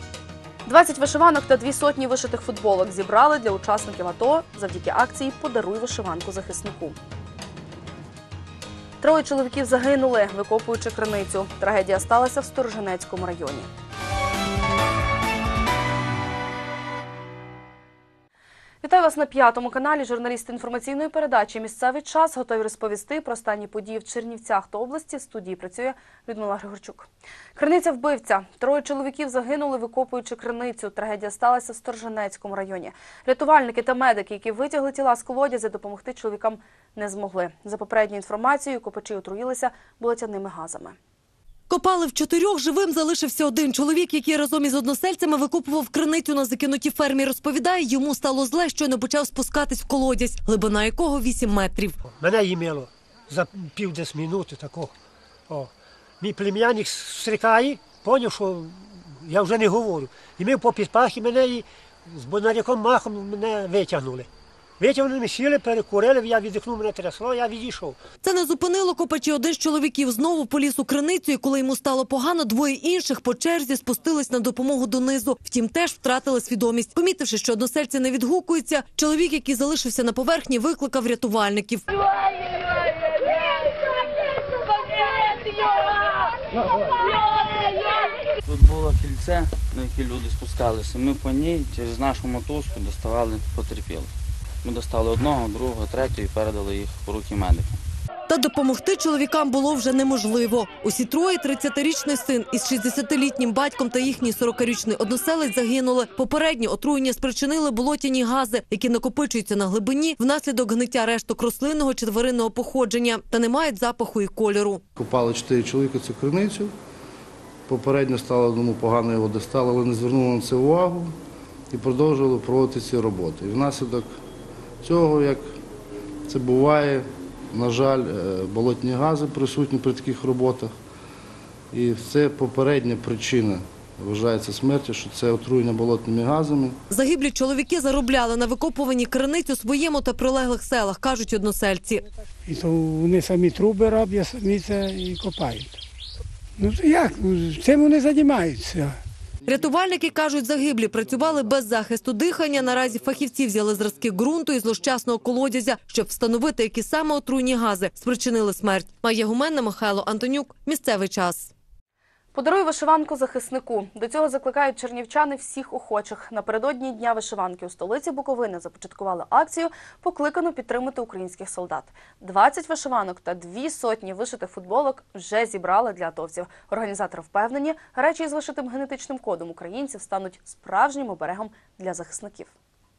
20 вишиванок та дві сотні вишитих футболок зібрали для учасників АТО завдяки акції Подаруй вишиванку захиснику. Троє чоловіків загинули, викопуючи криницю. Трагедія сталася в Сторожинецькому районі. Вітаю вас на п'ятому каналі. Журналісти інформаційної передачі Місцевий час готові розповісти про останні події в Чернівцях та області. В студії працює Людмила Григорчук. Криниця вбивця. Троє чоловіків загинули, викопуючи криницю. Трагедія сталася в Сторженецькому районі. Рятувальники та медики, які витягли тіла з колодязя, допомогти чоловікам не змогли. За попередньою інформацією, копачі отруїлися болотяними газами. Копали в чотирьох, живим залишився один чоловік, який разом із односельцями викопував криницю на закинутій фермі. Розповідає, йому стало зле, щойно почав спускатись в колодязь, глибина якого 8 метрів. Мене їмило за пів десь минути такого. О. Мій плем'яник стрикає, поняв, що я вже не говорю. І ми по підпахі мене і з бонаряком махом мене витягнули. Витягнули, ми сіли, перекурили, я віддихнув, мене трясло, я відійшов. Це не зупинило копачі. Один з чоловіків знову поліз у криницю, і коли йому стало погано, двоє інших по черзі спустились на допомогу донизу. Втім, теж втратили свідомість. Помітивши, що односельці не відгукуються, чоловік, який залишився на поверхні, викликав рятувальників. Тут було кільце, на яке люди спускалися. Ми по ній через нашу мотузку доставали потерпілих. Ми достали одного, другого, третього і передали їх у руки медикам. Та допомогти чоловікам було вже неможливо. Усі троє 30-річний син із 60-літнім батьком та їхній 40-річний односелець загинули. Попередньо отруєння спричинили болотяні гази, які накопичуються на глибині внаслідок гниття решток рослинного чи тваринного походження та не мають запаху і кольору. Копали чотири чоловіка цю криницю. Попередньо стало одному погано його достало, але не звернули на це увагу і продовжували проводити ці роботи. І внаслідок цього, як це буває, на жаль, е, болотні гази присутні при таких роботах. І це попередня причина вважається смерті, що це отруєння болотними газами. Загиблі чоловіки заробляли на викопуванні криниць у своєму та прилеглих селах, кажуть односельці. І то вони самі труби роблять, самі це і копають. Ну як? Ну, Цим вони займаються. Рятувальники кажуть, загиблі працювали без захисту дихання. Наразі фахівці взяли зразки ґрунту із злощасного колодязя, щоб встановити, які саме отруйні гази спричинили смерть. Має Гуменна, Михайло Антонюк. Місцевий час. Подаруй вишиванку захиснику. До цього закликають чернівчани всіх охочих. Напередодні дня вишиванки у столиці Буковини започаткували акцію, покликану підтримати українських солдат. 20 вишиванок та дві сотні вишитих футболок вже зібрали для атовців. Організатори впевнені, речі з вишитим генетичним кодом українців стануть справжнім оберегом для захисників.